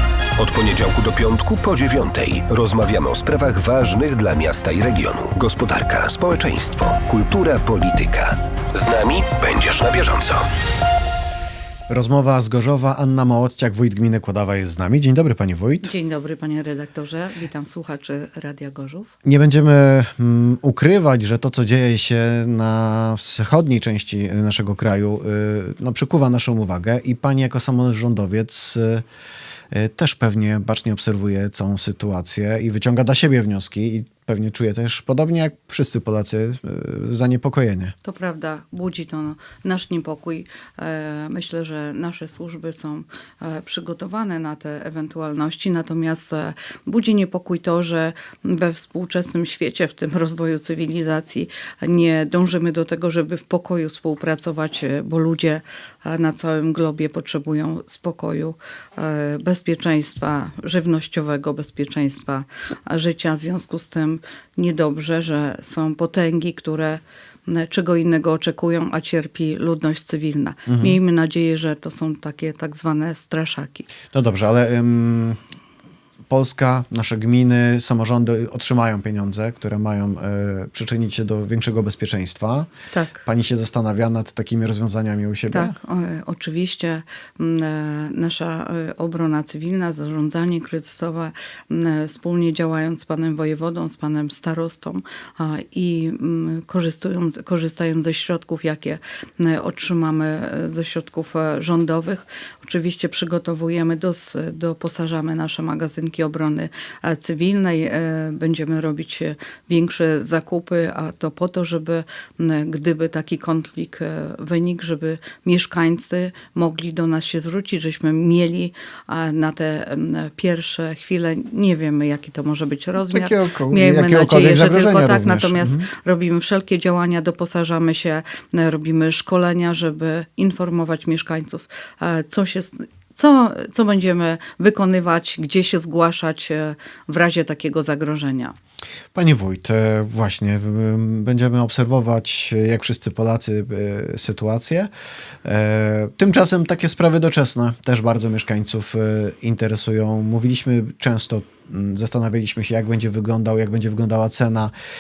Od poniedziałku do piątku po dziewiątej rozmawiamy o sprawach ważnych dla miasta i regionu. Gospodarka, społeczeństwo, kultura, polityka. Z nami będziesz na bieżąco. Rozmowa z Gorzowa. Anna Mołodciak, wójt gminy Kłodawa jest z nami. Dzień dobry, panie wójt. Dzień dobry panie redaktorze, witam słuchaczy Radia Gorzów. Nie będziemy mm, ukrywać, że to, co dzieje się na wschodniej części naszego kraju, y, no, przykuwa naszą uwagę i pani jako samorządowiec y, y, też pewnie bacznie obserwuje całą sytuację i wyciąga dla siebie wnioski i pewnie czuje też, podobnie jak wszyscy Polacy, y, zaniepokojenie. To prawda, budzi to nasz niepokój. E, Myślę, że nasze służby są e, przygotowane na te ewentualności, natomiast e, budzi niepokój to, że we współczesnym świecie, w tym rozwoju cywilizacji, nie dążymy do tego, żeby w pokoju współpracować, e, bo ludzie e, na całym globie potrzebują spokoju, e, bezpieczeństwa żywnościowego, bezpieczeństwa życia. W związku z tym niedobrze, że są potęgi, które m, czego innego oczekują, a cierpi ludność cywilna. Miejmy nadzieję, że to są takie tak zwane straszaki. No dobrze, ale ym, Polska, nasze gminy, samorządy otrzymają pieniądze, które mają e, przyczynić się do większego bezpieczeństwa. Tak. Pani się zastanawia nad takimi rozwiązaniami u siebie? Tak, o, oczywiście m, e, nasza e, obrona cywilna, zarządzanie kryzysowe, m, e, wspólnie działając z panem wojewodą, z panem starostą i m, korzystując, korzystając ze środków, jakie otrzymamy ze środków rządowych, oczywiście przygotowujemy, dos, doposażamy nasze magazynki obrony e, cywilnej, e, będziemy robić e, większe zakupy, a to po to, żeby gdyby taki konflikt wynikł, żeby mieszkańcy mogli do nas się zwrócić, żeśmy mieli na te pierwsze chwile, nie wiemy jaki to może być rozmiar. Takiego- Miejmy jakiegokolwiek nadzieję, że tylko tak, również. natomiast Mhm. robimy wszelkie działania, doposażamy się, robimy szkolenia, żeby informować mieszkańców, co się co, co będziemy wykonywać, gdzie się zgłaszać e, w razie takiego zagrożenia. Panie wójt, e, właśnie będziemy obserwować, e, jak wszyscy Polacy, sytuację. Tymczasem takie sprawy doczesne też bardzo mieszkańców interesują. Mówiliśmy często, zastanawialiśmy się, jak będzie wyglądał, jak będzie wyglądała cena